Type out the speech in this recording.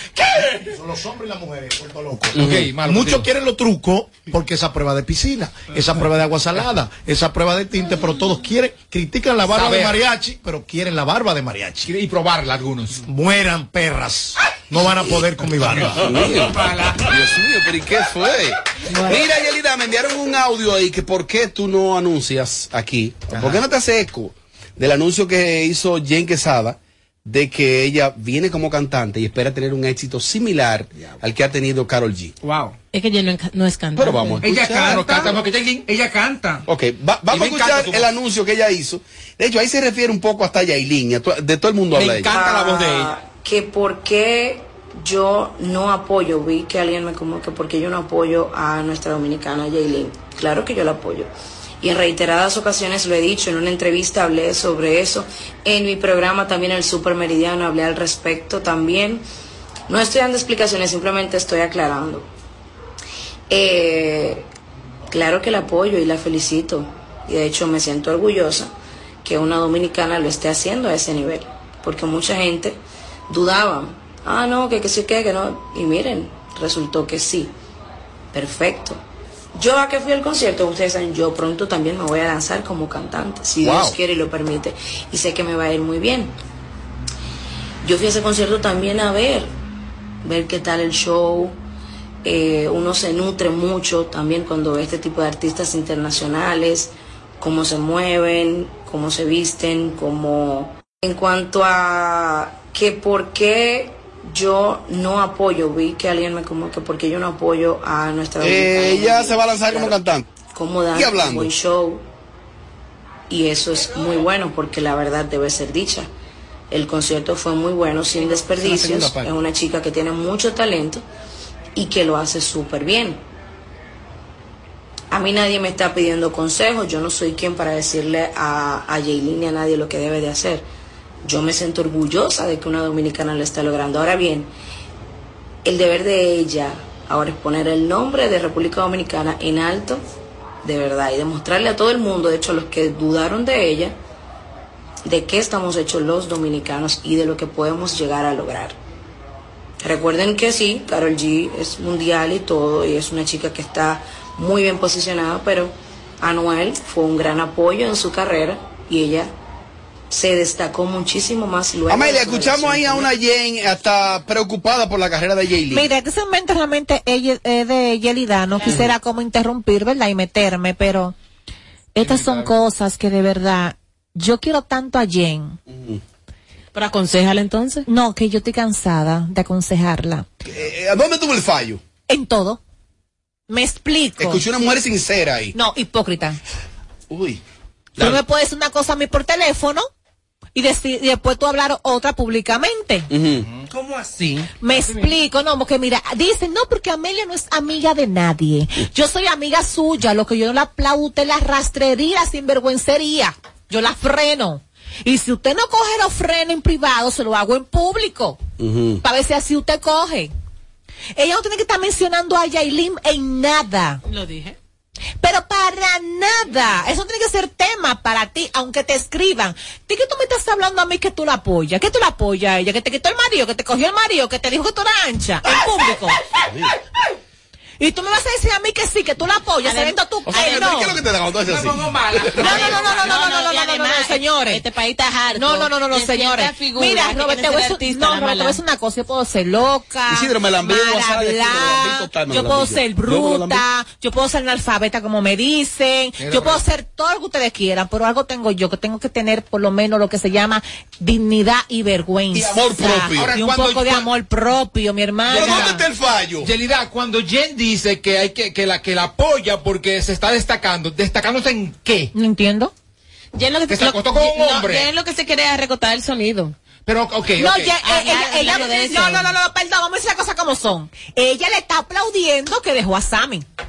Los hombres y las mujeres, vuelto loco. Ok, malo, Muchos continúa. quieren los trucos porque esa prueba de piscina, esa prueba de agua salada, esa prueba de tinte, pero todos quieren, critican la barba Saber. de mariachi, pero quieren la barba de mariachi. Y probarla algunos. Mueran perras, no van a poder con mi barba. Dios mío, Dios mío, pero ¿y qué fue? Mira, Yelida, me enviaron un audio ahí que por qué tú no anuncias aquí. ¿Por qué no te haces eco del anuncio que hizo Jen Quesada de que ella viene como cantante y espera tener un éxito similar al que ha tenido Carol G? Wow. Es que ella no, enca- no es cantante. Pero vamos a Ella escuchar. canta, porque ella, ella canta. Ok, va- Y me vamos a encanta escuchar su el voz. anuncio que ella hizo. De hecho, ahí se refiere un poco hasta a Yailin, a to- de todo el mundo habla de ella. Ah, Ah, Que por qué yo no apoyo, vi que alguien me como que por qué yo no apoyo a nuestra dominicana Yailin. Claro que yo la apoyo. Y en reiteradas ocasiones lo he dicho, en una entrevista hablé sobre eso, en mi programa también el Super Meridiano hablé al respecto también. No estoy dando explicaciones, simplemente estoy aclarando. Eh, claro que la apoyo y la felicito. Y de hecho me siento orgullosa que una dominicana lo esté haciendo a ese nivel. Porque mucha gente dudaba. Ah, no, que que sí, que, que no. Y miren, resultó que sí. Perfecto. Yo a que fui al concierto, ustedes saben, yo pronto también me voy a lanzar como cantante, si Dios Wow. quiere y lo permite. Y sé que me va a ir muy bien. Yo fui a ese concierto también a ver, ver qué tal el show, eh, uno se nutre mucho también cuando ve este tipo de artistas internacionales, cómo se mueven, cómo se visten, cómo... En cuanto a que por qué yo no apoyo, vi que alguien me como que por qué yo no apoyo a nuestra... Eh, dominicana. ella se va a lanzar como cantante. Cómo dan Y hablando. un buen show. Y eso es muy bueno porque la verdad debe ser dicha. El concierto fue muy bueno, sin desperdicios. segunda parte. Es una chica que tiene mucho talento y que lo hace súper bien. A mí nadie me está pidiendo consejos, yo no soy quien para decirle a, a Yailin ni a nadie lo que debe de hacer. Yo me siento orgullosa de que una dominicana lo está logrando. Ahora bien, el deber de ella ahora es poner el nombre de República Dominicana en alto, de verdad, y demostrarle a todo el mundo, de hecho a los que dudaron de ella, de qué estamos hechos los dominicanos y de lo que podemos llegar a lograr. Recuerden que sí, Carol G es mundial y todo, y es una chica que está muy bien posicionada, pero Anuel fue un gran apoyo en su carrera y ella se destacó muchísimo más luego. de Amelia, su escuchamos relación ahí a con una él. Jen hasta preocupada por la carrera de Yailin. Mira, en este momento realmente ella- eh, de Yelida no quisiera como interrumpir, ¿verdad? Y meterme, pero Estas son cosas que de verdad yo quiero tanto a Jen. Pero aconsejala entonces. No, que yo estoy cansada de aconsejarla. Eh, ¿A dónde tuvo el fallo? En todo. Me explico. Escuché una mujer sincera ahí. No, hipócrita. Uy. Tú me puedes decir una cosa a mí por teléfono y, deci- y después tú hablar otra públicamente. ¿Cómo así? Me explico, no, porque mira, dicen, no, porque Amelia no es amiga de nadie. Yo soy amiga suya, lo que yo no la aplaudo es la rastrería, la sinvergüencería. Yo la freno. Y si usted no coge los frenos en privado, se lo hago en público. Para ver si así usted coge. Ella no tiene que estar mencionando a Yailin en nada. Lo dije. Pero para nada. Eso tiene que ser tema para ti, aunque te escriban. ¿De qué tú me estás hablando a mí que tú la apoyas? ¿Que tú la apoyas a ella? ¿Que te quitó el marido? ¿Que te cogió el marido? ¿Que te dijo que tú eras ancha? En público. Y tú me vas a decir a mí que sí, que tú la apoyas, sabiendo tú O sea, que no. ¿qué es lo que te da cuando haces así? No, no, no, no, no, no, no, no, no, y no, no, además, no, señores. Este país está harto. No, no, no, no, no, de cierta señores. figura Mira, que Robert, quieren te voy a ser decir- artistas, no, nada más Robert, te voy a decir una cosa. Yo puedo ser loca. Isidro, me la envío mal WhatsApp Este de Isidro, hablar, me la envío total, me Yo la puedo envío. ser Yo me la bruta. Yo puedo ser analfabeta, como me dicen. Mira, Yo puedo Robert. ser todo lo que ustedes quieran, pero algo tengo yo, que tengo que tener por lo menos lo que se llama dignidad y vergüenza. Y amor propio. Ahora, Y un cuando- poco de amor propio, mi hermano. el fallo? Yelida, cuando Jen dice que hay que, que la que la apoya porque se está destacando, ¿destacándose en qué? No entiendo. Jen lo que, Que se lo- acostó con un no, hombre. Jen lo que se quiere es recotar el sonido. Pero, ok, No, ok. ya, Ah, ella, claro, ella- claro, de eso. no, no, no, no, perdón, vamos a decir las cosas como son. Ella le está aplaudiendo que dejó a Sammy.